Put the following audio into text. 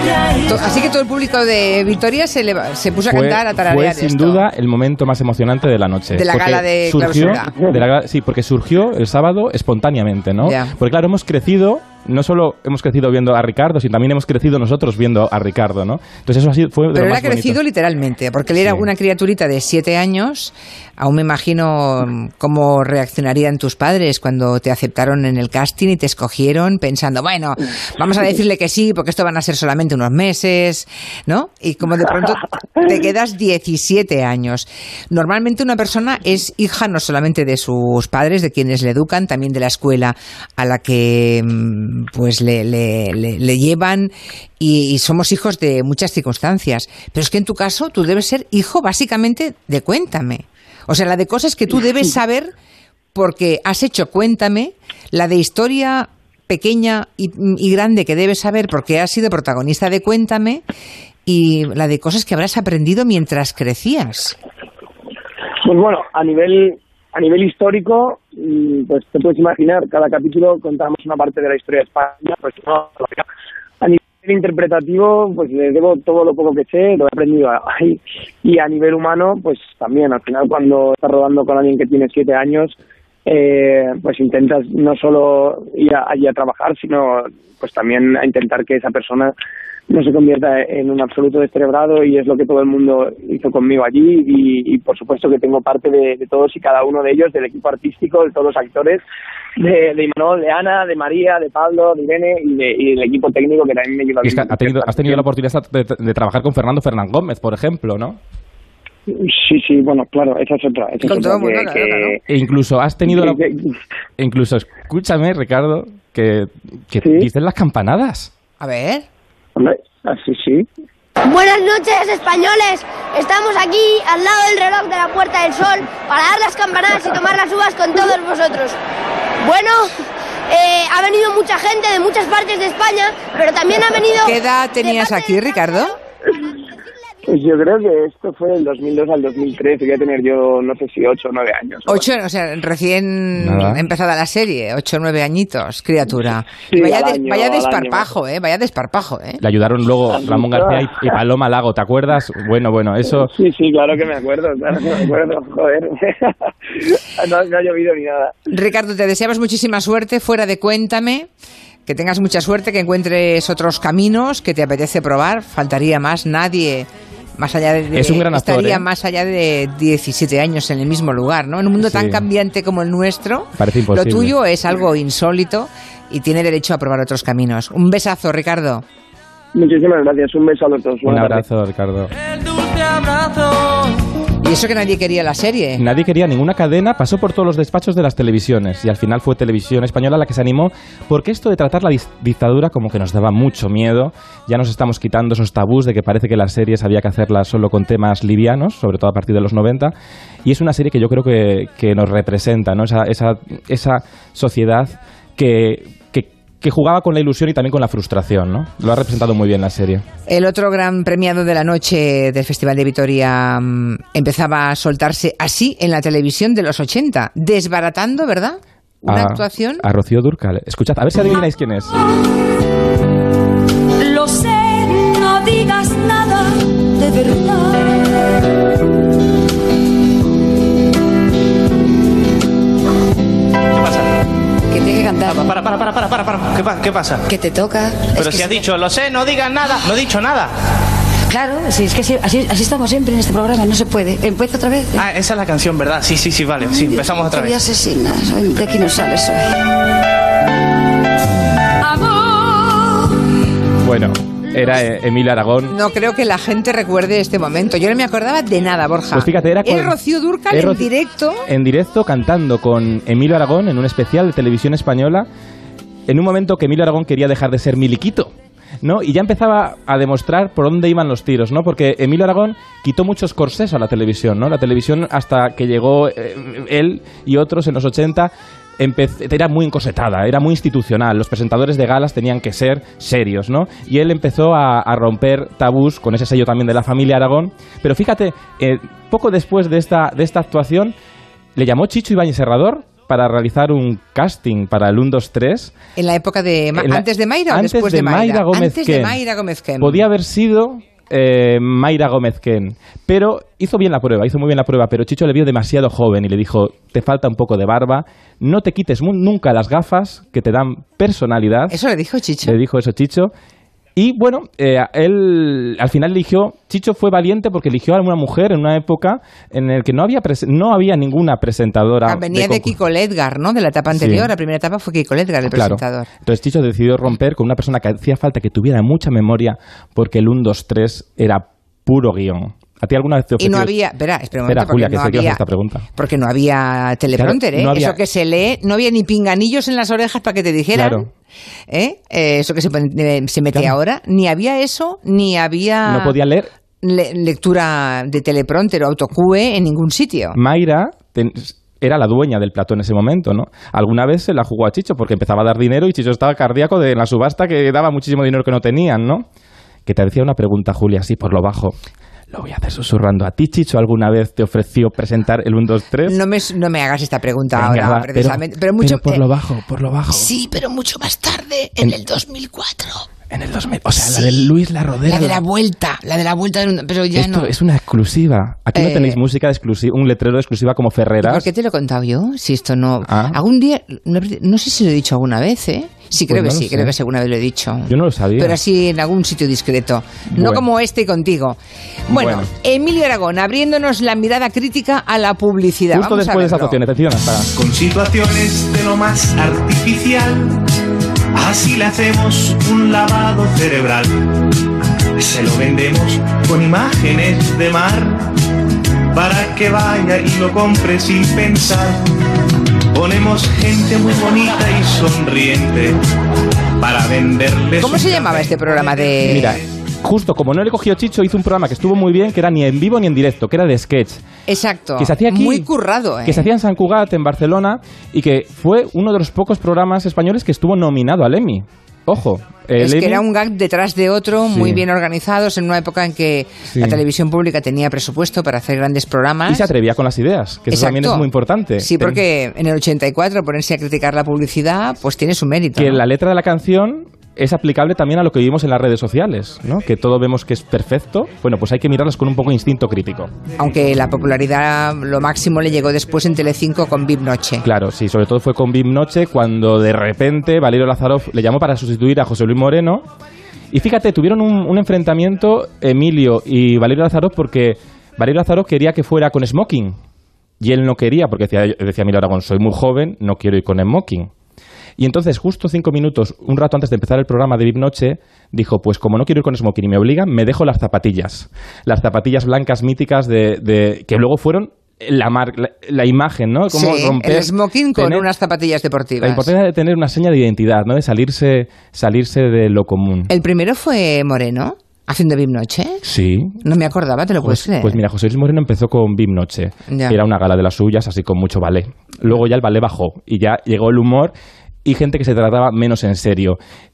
To- Así que todo el público de Vitoria se, leva- se puso a fue, cantar, a tararear fue, sin esto. duda el momento más emocionante de la noche. De la Porque gala de surgió, clausura. de la gala- sí, porque surgió el sábado espontáneamente, ¿no? Ya. Porque claro, hemos crecido, no solo hemos crecido viendo a Ricardo, sino también hemos crecido nosotros viendo a Ricardo, ¿no? Entonces eso ha sido, fue de Pero lo él más ha crecido bonito. literalmente, porque él era Sí. una criaturita de siete años. Aún me imagino mm, cómo reaccionarían tus padres cuando te aceptaron en el casting y te escogieron pensando, bueno, vamos a decirle que sí, porque esto van a ser solamente unos meses, ¿no? Y como de pronto te quedas 17 años. Normalmente una persona es hija no solamente de sus padres, de quienes le educan, también de la escuela a la que mm, pues le, le- le- le llevan y, y somos hijos de muchas circunstancias. Pero es que en tu caso tú debes ser hijo básicamente de Cuéntame. O sea, la de cosas que tú debes saber porque has hecho Cuéntame, la de historia pequeña y, y grande que debes saber porque has sido protagonista de Cuéntame y la de cosas que habrás aprendido mientras crecías. Pues bueno, a nivel a nivel histórico, mm, pues te puedes imaginar, cada capítulo contamos una parte de la historia de España, pues no, a nivel interpretativo, pues le debo todo lo poco que sé, lo he aprendido ahí. Y a nivel humano, pues también, al final cuando estás rodando con alguien que tiene siete años, eh, pues intentas no solo ir a- allí a trabajar, sino pues también a intentar que esa persona no se convierta en un absoluto descerebrado y es lo que todo el mundo hizo conmigo allí y, y por supuesto que tengo parte de, de todos y cada uno de ellos, del equipo artístico, de todos los actores, de, de Imanol, de Ana, de María, de Pablo, de Irene y, de- y del equipo técnico que también me ayuda. Y es que ha tenido- has tenido la oportunidad de, de trabajar con Fernando Fernán Gómez, por ejemplo, ¿no? Sí, sí, bueno, claro, esa es otra. Esa es Con otra todo el mundo, claro, que- que- claro. E incluso has tenido la... que- que- e incluso, escúchame, Ricardo, que, que Sí. dicen las campanadas. A ver. hombre, así sí. Buenas noches, españoles. Estamos aquí al lado del reloj de la Puerta del Sol para dar las campanadas y tomar las uvas con todos vosotros. Bueno, eh, ha venido mucha gente de muchas partes de España, pero también ha venido... ¿Qué edad tenías de parte aquí, de- Ricardo? Pues yo creo que esto fue del 2002 al 2013, voy a tener yo, no sé si 8 o 9 años. Ocho, o sea, recién Nada. empezada la serie, ocho o nueve añitos, criatura. Sí, vaya, al de- año, vaya al año. desparpajo, ¿eh? Vaya desparpajo, ¿eh? Le ayudaron luego Ramón García y, y Paloma Lago, ¿te acuerdas? Bueno, bueno, eso... Sí, sí, claro que me acuerdo, claro que me acuerdo, joder. no, no ha llovido ni nada. Ricardo, te deseamos muchísima suerte fuera de Cuéntame. Que tengas mucha suerte, que encuentres otros caminos que te apetece probar. Faltaría más, nadie más allá de, Es un gran actor, estaría ¿eh? más allá de 17 años en el mismo lugar, ¿no? En un mundo tan Sí. cambiante como el nuestro, Parece lo imposible. tuyo es algo insólito y tiene derecho a probar otros caminos. Un besazo, Ricardo. Muchísimas gracias, un beso a los dos. Un buena tarde. abrazo, Ricardo. El dulce abrazo. Y eso que nadie quería la serie. Eh, Nadie quería ninguna cadena, pasó por todos los despachos de las televisiones y al final fue Televisión Española la que se animó porque esto de tratar la dis- dictadura como que nos daba mucho miedo. Ya nos estamos quitando esos tabús de que parece que las series había que hacerlas solo con temas livianos, sobre todo a partir de los 90. Y es una serie que yo creo que, que nos representa, ¿no? Esa, esa, esa sociedad que, que, que jugaba con la ilusión y también con la frustración, ¿no? Lo ha representado muy bien la serie. El otro gran premiado de la noche del Festival de Vitoria mm, empezaba a soltarse así en la televisión de los 80, desbaratando, ¿verdad? Una A- actuación. A Rocío Durcal. Escuchad, a ver si adivináis quién es. Lo sé, no digas nada de verdad. ¿Qué pasa? Que tienes que cantar. Para, para, para, para, para, para. ¿Qué, pa- qué pasa? Que te toca. Pero Es que si has sí. dicho, lo sé, no digas nada. No he dicho nada. Claro, sí, es que sí, así, así estamos siempre en este programa, no se puede. Empieza otra vez. Ah, esa es la canción, ¿verdad? Sí, sí, sí, vale. Sí, empezamos otra Soy vez. asesina, soy- de aquí no sales hoy. Bueno, era eh, Emilio Aragón. No creo que la gente recuerde este momento. Yo no me acordaba de nada, Borja. Pues fíjate, era eh, con- Rocío Durcal es en Roci- directo. En directo cantando con Emilio Aragón en un especial de televisión española. En un momento que Emilio Aragón quería dejar de ser miliquito. ¿No? Y ya empezaba a demostrar por dónde iban los tiros, ¿no? Porque Emilio Aragón quitó muchos corsés a la televisión, ¿no? La televisión hasta que llegó eh, él y otros en los 80 empe- era muy encosetada, era muy institucional. Los presentadores de galas tenían que ser serios, ¿no? Y él empezó a, a romper tabús con ese sello también de la familia Aragón. Pero fíjate, eh, poco después de esta, de esta actuación, le llamó Chicho Ibáñez Serrador para realizar un casting para el 1, 2, 3. En la época de. Ma- En Eh, la- ¿Antes de Mayra o antes después de de Mayra? Mayra Gómez antes de Ken. Mayra Gómez Ken. Podía haber sido eh, Mayra Gómez Ken, pero hizo bien la prueba, hizo muy bien la prueba, pero Chicho le vio demasiado joven y le dijo, te falta un poco de barba, no te quites mu- nunca las gafas que te dan personalidad. Eso le dijo Chicho. Le dijo eso Chicho. Y bueno, eh, él al final eligió, Chicho fue valiente porque eligió a una mujer en una época en la que no había, prese- no había ninguna presentadora. Ah, Venía de, concurso. Kiko Ledgar, ¿no? De la etapa anterior. Sí. La primera etapa fue Kiko Ledgar, el Claro. presentador. Entonces Chicho decidió romper con una persona que hacía falta que tuviera mucha memoria porque el 1, 2, 3 era puro guión. ¿A ti alguna vez te Y no ofreció- había, espera, espera un Espera, momento, porque Julia, que no sé que había, hacer esta pregunta. porque no había teleprompter, Claro, ¿eh? no había- eso que se lee, no había ni pinganillos en las orejas para que te dijeran, Claro. ¿eh? Eh, eso que se, pon- eh, se mete Claro. ahora, ni había eso, ni había No podía leer. le- lectura de teleprompter o autocue en ningún sitio. Mm, Mayra ten- era la dueña del plató en ese momento, ¿no? Alguna vez se la jugó a Chicho porque empezaba a dar dinero y Chicho estaba cardíaco de la subasta que daba muchísimo dinero que no tenían, ¿no? Que te decía una pregunta, Julia, así por lo bajo. Lo voy a hacer susurrando. ¿A ti, Chicho, alguna vez te ofreció presentar el 1, 2, 3? No me, no me hagas esta pregunta Venga, ahora, va, precisamente, pero, pero mucho por eh, lo bajo, por lo bajo. Sí, pero mucho más tarde, en el 2004. En el 2000. O sea, la de Luis La Rodera. la de la vuelta, la de la vuelta, del mundo, pero ya Esto no. es una exclusiva. Aquí no Eh, tenéis música de exclusiva, un letrero de exclusiva como Ferreras. ¿Por qué te lo he contado yo? Si esto no. Ah. Algún día. No, no sé si lo he dicho alguna vez, ¿eh? Sí, creo que Pues no sí, lo sé. creo que alguna vez lo he dicho. Yo no lo sabía. Pero así en algún sitio discreto. No Bueno. como este contigo. Bueno, Bueno. Emilio Aragón, abriéndonos la mirada crítica a la publicidad. Justo Vamos a después de esa verlo. actuación, atención, hasta. Con situaciones de lo más artificial, así le hacemos un lavado cerebral. Se lo vendemos con imágenes de mar, para que vaya y lo compre sin pensar. Ponemos gente muy bonita y sonriente para venderle ¿Cómo se llamaba este programa de...? pues Mira, justo como no le cogió Chicho, hizo un programa que estuvo muy bien, que era ni en vivo ni en directo, que era de sketch. Exacto. Que se hacía aquí, Oh, Muy currado, ¿eh? Que se hacía en San Cugat, en Barcelona, y que fue uno de los pocos programas españoles que estuvo nominado al Emmy. Ojo, el es que Emmy- era un gag detrás de otro, Sí. muy bien organizados, en una época en que Sí. la televisión pública tenía presupuesto para hacer grandes programas. Y se atrevía con las ideas, que eso también es Exacto. muy importante. Sí, porque en el 84 ponerse a criticar la publicidad, pues tiene su mérito. Que ¿no? la letra de la canción es aplicable también a lo que vivimos en las redes sociales, ¿no? Que todo vemos que es perfecto. Bueno, pues hay que mirarlas con un poco de instinto crítico. Aunque la popularidad lo máximo le llegó después en Telecinco con VIP Noche. Claro, sí, sobre todo fue con Bim Noche cuando de repente Valerio Lazarov le llamó para sustituir a José Luis Moreno. Y fíjate, tuvieron un, un enfrentamiento Emilio y Valerio Lazarov porque Valerio Lazarov quería que fuera con smoking. Y él no quería porque decía, decía Emilio Aragón, soy muy joven, no quiero ir con smoking. Y entonces, justo cinco minutos, un rato antes de empezar el programa de VIP Noche, dijo, pues como no quiero ir con smoking y me obligan, me dejo las zapatillas. Las zapatillas blancas míticas de, de- que luego fueron la, mar- la, la imagen, ¿no? Como Sí, romper, el smoking con tener- unas zapatillas La deportivas. importancia de tener una seña de identidad, ¿no? De salirse, salirse de lo común. El primero fue Moreno, haciendo VIP Noche. Sí. No me acordaba, te lo puedes Pues, creer. pues mira, José Luis Moreno empezó con BIM Noche, Ya. que era una gala de las suyas, así con mucho ballet. Luego ya el ballet bajó y ya llegó el humor y gente que se trataba menos en serio.